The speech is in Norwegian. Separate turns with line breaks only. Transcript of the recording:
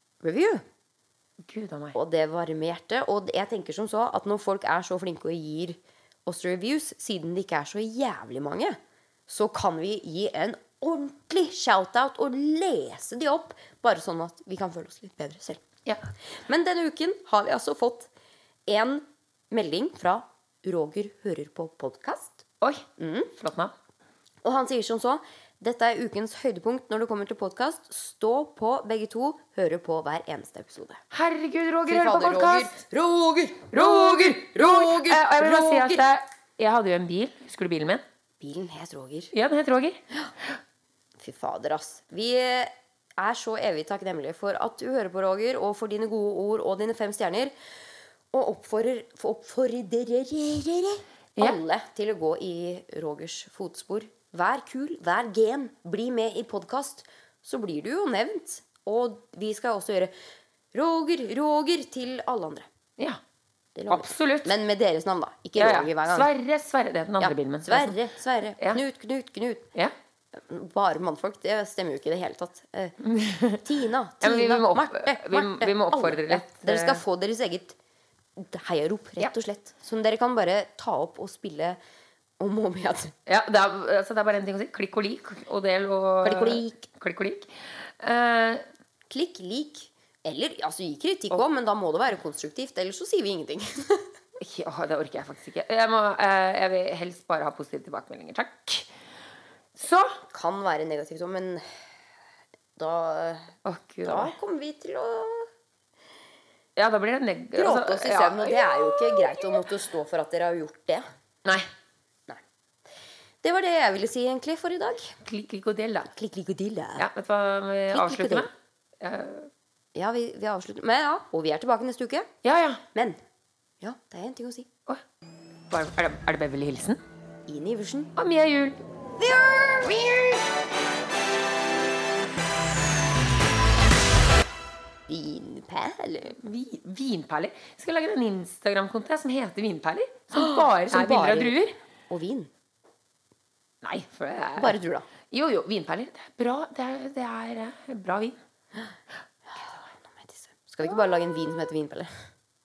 review.
Gud av meg.
Og det varmer hjertet. Og jeg tenker som så at når folk er så flinke og gir oss reviews, siden det ikke er så jævlig mange, så kan vi gi en ordentlig shout-out og lese de opp, bare sånn at vi kan føle oss litt bedre selv.
Ja.
Men denne uken har vi altså fått en melding fra Roger hører på podkast.
Oi. Flott navn.
Og han sier som så dette er ukens høydepunkt når det kommer til podkast. Stå på, begge to. Høre på hver eneste episode.
Herregud, Roger, hører på podkast!
Roger!
Roger!
Roger!
Eh, jeg vil bare si at eh, jeg hadde jo en bil. Husker du bilen min?
Bilen het Roger.
Ja, den het Roger.
Fy fader, ass. Vi er så evig takknemlige for at du hører på, Roger, og for dine gode ord og dine fem stjerner. Og oppfordrer, oppfordrer alle til å gå i Rogers fotspor. Vær kul, vær gen, bli med i podkast. Så blir du jo nevnt. Og vi skal også gjøre Roger, Roger til alle andre.
Ja. Absolutt.
Men med deres navn, da. Ikke
ja,
Roger hver gang.
Sverre, Sverre. Det er den andre
Ja,
bilen min.
Sverre, Sverre.
Ja.
Knut, Knut, Knut.
Ja.
Bare mannfolk. Det stemmer jo ikke i det hele tatt. Eh, Tina,
Ja,
Tina,
vi må opp-
Marte,
vi-
Marte.
vi må oppfordre
alle. Ja,
litt,
Dere skal
eh,
få deres eget heiarop,
Ja.
rett og slett. Som dere kan bare ta opp og spille om og om igjen.
Ja, det er, altså, det er bare én ting å si. Klikk og lik. Og del og
Klikk og lik.
Klikk og lik. Eh,
Klikk, lik. Eller altså, gi kritikk òg, men da må det være konstruktivt. Ellers så sier vi ingenting.
ja, det orker jeg faktisk ikke. Jeg, må, eh, jeg vil helst bare ha positive tilbakemeldinger. Takk. Så
kan være negativt òg, men da,
oh,
da kommer vi til å
Ja, da blir det neg...
gråte oss i
altså,
søvn. Og det er jo ikke greit å måtte stå for at dere har gjort det.
Nei.
Det var det jeg ville si egentlig for i dag.
Klikk, klikk og del, da.
Klikk, klikk og dill,
Ja, vet du hva vi
Klikk,
avslutter med?
Ja, vi, vi avslutter med ja, og vi er tilbake neste uke.
ja, ja.
Men ja, det er en ting å si.
Hva Er det, er det Beverly Hilsen?
Ine Iversen.
Og Mia Juel.
Vinperle.
Vi, vinperler. Jeg skal lage en Instagram-konto som heter Vinperler. Som bare
Som
er bilder av druer.
Og vin.
Nei, er
Bare du, da.
Jo, jo, vinperler. Det er bra, det er, det er eh, bra vin.
Jeg. Skal vi ikke bare lage en vin som heter vinperler?